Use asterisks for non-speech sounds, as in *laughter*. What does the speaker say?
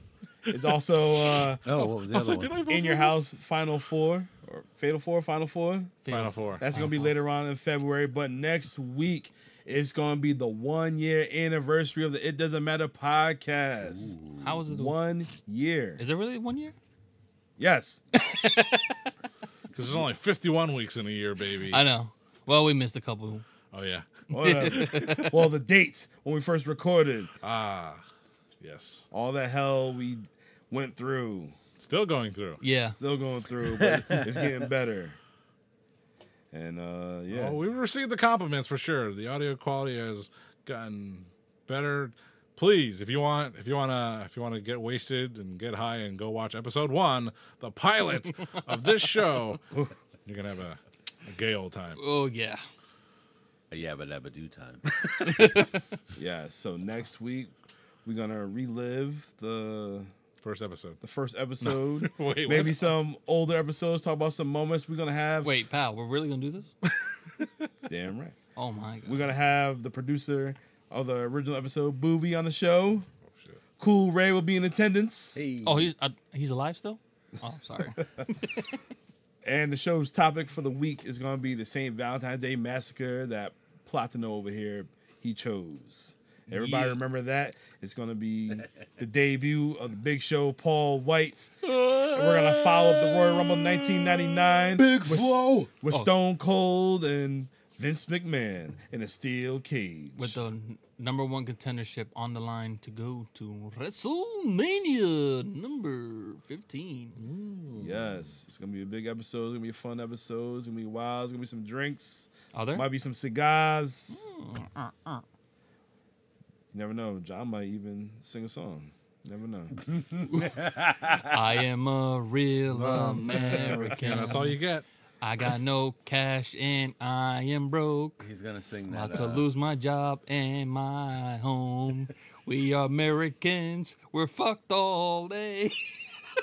It's also uh, Oh, what was the I was other like, did one? I vote in for your this? house Final Four or Fatal Four Final Four. Final four. That's gonna be later on in February, but next week it's gonna be the one year anniversary of the It Doesn't Matter podcast. How was it? the- One year, Is it really one year? yes. Because there's only 51 weeks in a year, baby. I know. Well, we missed a couple. oh, yeah. Oh, yeah. well, the dates when we first recorded, Ah, yes. all the hell we went through. Still going through. Yeah. still going through, but it's getting better. And uh yeah, Oh, we've received the compliments for sure. The audio quality has gotten better. Please, if you want, if you wanna, if you wanna get wasted and get high and go watch episode one, the pilot of this show, you're gonna have a, a gay old time. Oh yeah. A yabba dabba do time. yeah. So next week we're gonna relive the First episode. the first episode. *laughs* Wait, what? Maybe some older episodes. Talk about some moments we're gonna have. Wait, pal, we're really gonna do this? Damn right. Oh *laughs* my god. We're gonna have the producer of the original episode, Booby, on the show. Oh, Cool Ray will be in attendance, Hey. Oh, he's uh, he's alive still. Oh, *laughs* sorry. and the show's topic for the week is gonna be the Saint Valentine's Day massacre that Platino over here he chose. Everybody Yeah. remember that. It's gonna be the debut of the Big Show, Paul White. And we're gonna follow up the Royal Rumble 1999 Big Slow. with Oh. Stone Cold and Vince McMahon in a steel cage. with the n- number one contendership on the line to go to WrestleMania number 15. yes, it's gonna be a big episode. It's gonna be a fun episode. It's gonna be wild. It's gonna be some drinks. Are there? Might be some cigars. You never know. John might even sing a song. You never know. I am a real American. Yeah, that's all you get. I got no cash and I am broke. He's gonna sing that. About to uh, lose my job and my home. we are Americans. We're fucked all day.